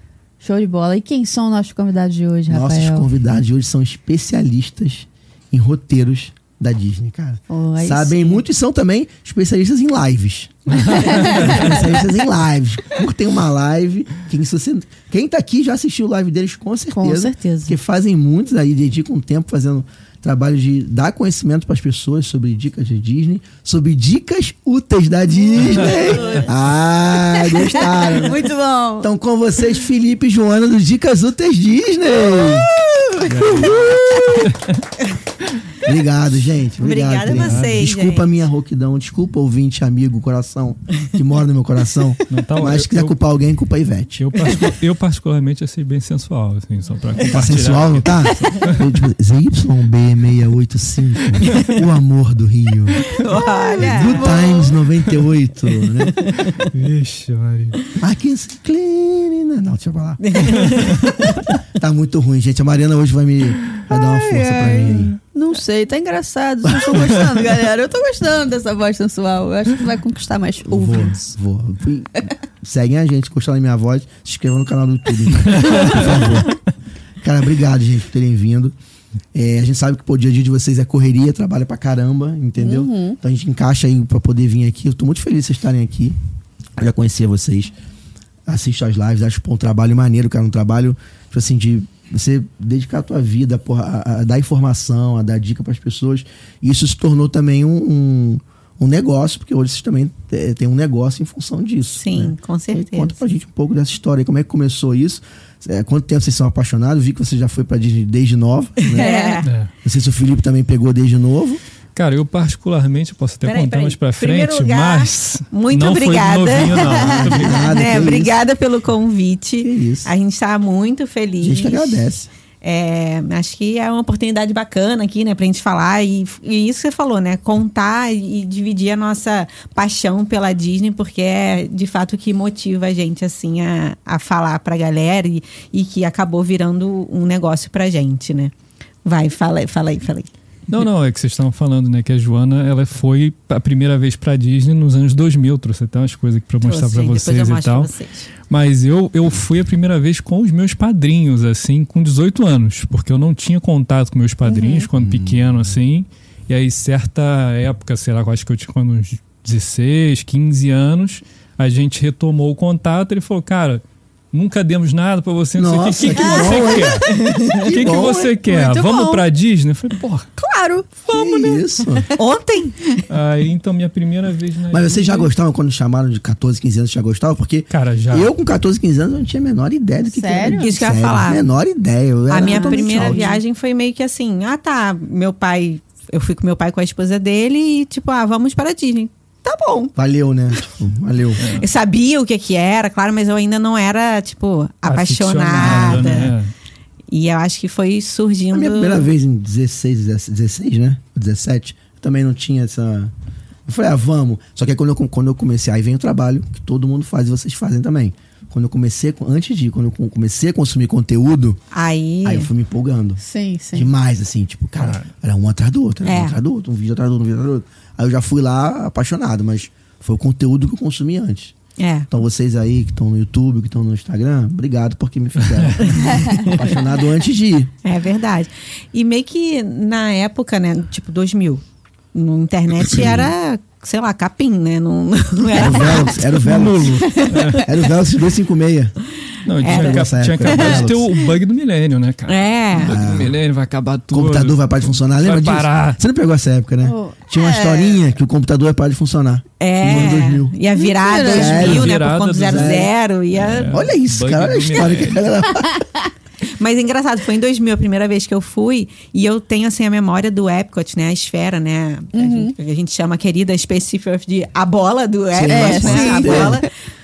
Show de bola. E quem são nossos convidados de hoje, Nossos Rafael? convidados de hoje são especialistas em roteiros da Disney, cara. Oh, aí Sabem muito e são também especialistas em lives. especialistas em lives. Curtem uma live. Quem, se você- quem tá aqui já assistiu live deles, com certeza. Com certeza. Porque fazem muitos aí, dedicam um tempo fazendo trabalho de dar conhecimento para as pessoas sobre dicas de Disney, sobre dicas úteis da Disney. ah, gostaram, né? É Muito bom. Então, com vocês, Felipe e Joana do Dicas Úteis Disney. Obrigado, gente. Obrigado, Obrigada a obrigado. vocês, Desculpa a gente. minha rouquidão, desculpa ouvinte, amigo, coração, que mora no meu coração. Não tá- Mas se eu- quiser eu- culpar alguém, culpa a Ivete. Eu, particu- eu particularmente achei bem sensual, assim, só pra compartilhar. Tá sensual, não tá? Eu, tipo, ZYB685, o amor do Rio. Olha. Good Times 98, né? Vixe, Maria. I can see clean. Não, deixa eu falar. tá muito ruim, gente. A Mariana hoje vai me vai dar uma força pra mim. Não sei, tá engraçado. Vocês estão gostando, galera. Eu tô gostando dessa voz sensual. Eu acho que vai conquistar mais Eu Vou, ouvintes. vou. Seguem a gente, curtam a minha voz, se inscrevam no canal do YouTube. Por favor. Cara, obrigado, gente, por terem vindo. É, a gente sabe que pô, o dia a dia de vocês é correria, trabalha pra caramba, entendeu? Então a gente encaixa aí pra poder vir aqui. Eu tô muito feliz de vocês estarem aqui. Eu já conhecia vocês. Assisto as lives, acho pô, um trabalho maneiro, cara. Um trabalho, tipo assim, de você dedicar a tua vida, porra, a, a dar informação, a dar dica pras pessoas. E isso se tornou também um, um, um negócio, porque hoje vocês também te- têm um negócio em função disso. né? Sim, com Então, certeza. Conta pra gente um pouco dessa história aí, como é que começou isso? É, quanto tempo vocês são apaixonados? Vi que você já foi pra Disney desde nova, né? É. É. Não sei se o Felipe também pegou desde novo. Cara, eu particularmente eu posso até Peraí, contar peraí. mais pra Primeiro frente, lugar, mas. Muito não obrigada. Foi de novinho, não. Muito obrigado. Obrigado, Né, que Obrigada pelo Que convite. isso. A gente está muito A feliz. gente que agradece. É, acho que é uma oportunidade bacana aqui, né, pra gente falar. E, e isso que você falou, né? Contar e dividir a nossa paixão pela Disney, porque é de fato o que motiva a gente, assim, a, a falar pra galera e, e que acabou virando um negócio pra gente, né? Vai, fala aí, fala aí, fala aí. Não, não, é que vocês estavam falando, né? Que a Joana, ela foi a primeira vez pra Disney nos anos 2000. Trouxe até umas coisas aqui pra mostrar Trouxe, pra depois vocês eu e mostro tal. pra vocês. Mas eu, eu fui a primeira vez com os meus padrinhos, assim, com 18 anos. Porque eu não tinha contato com meus Uhum. padrinhos quando pequeno, assim. E aí, certa época, sei lá, eu acho que eu tinha quando uns 16, 15 anos, a gente retomou o contato. Ele falou, cara, nunca demos nada pra você, não sei o quê. Nossa, que bom, O que, que você quer? O que, que bom, você quer? Muito Vamos bom. pra Disney? Eu falei, porra. Claro. Vamos, né? Isso. Ontem? Aí, então, minha primeira vez na Mas vocês já Disney- gostavam quando chamaram de 14, 15 anos? Já gostavam? Porque Cara, já. eu com 14, 15 anos não tinha a menor ideia do que que Sério? era. Isso que eu ia falar. Menor ideia. Eu A era minha totalmente primeira out. viagem foi meio que assim, ah tá, meu pai, eu fui com meu pai com a esposa dele e tipo, ah, vamos para a Disney. Tá bom. Valeu, né? Tipo, valeu. Eu sabia o que que era, claro, mas eu ainda não era, tipo, apaixonada. Aficionada, né? E eu acho que foi surgindo... A minha primeira vez em 16, 16, né? 17, eu também não tinha essa. Eu falei, ah, vamos. Só que aí quando eu, quando eu comecei, aí vem o trabalho que todo mundo faz e vocês fazem também. Quando eu comecei, antes de, quando eu comecei a consumir conteúdo, Aí... aí eu fui me empolgando. Sim, sim. Demais, assim, tipo, cara, era um atrás do outro, era É. um atrás do outro, um vídeo atrás do outro, um vídeo atrás do outro. Aí eu já fui lá apaixonado, mas foi o conteúdo que eu consumi antes. É. Então vocês aí que estão no YouTube, que estão no Instagram, obrigado porque me fizeram apaixonado antes de ir. É verdade. E meio que na época, né, tipo 2000, na internet era, sei lá, capim, né? Não, não Era era o Velox, era o Velox. Era o Velox 256. Não, tinha, Era. acab- tinha É. Nessa época. né? acabado de ter o bug do milênio, né, cara? É. O bug do milênio vai acabar O tudo. computador vai parar de funcionar, lembra Vai disso? parar. Você não pegou essa época, né? Oh, Tinha uma historinha que o computador ia parar de funcionar. No ano 2000. É, ia virar Mentira. 2000, né? Virada Por conta do do 00. Ia... É. Olha isso, Bug cara. Olha a do história que a galera. Mas engraçado, foi em 2000 a primeira vez que eu fui e eu tenho assim a memória do Epcot, né? A esfera, né? A, gente, a gente chama a querida Space Earth de a bola do Epcot, né? sim. É. A bola.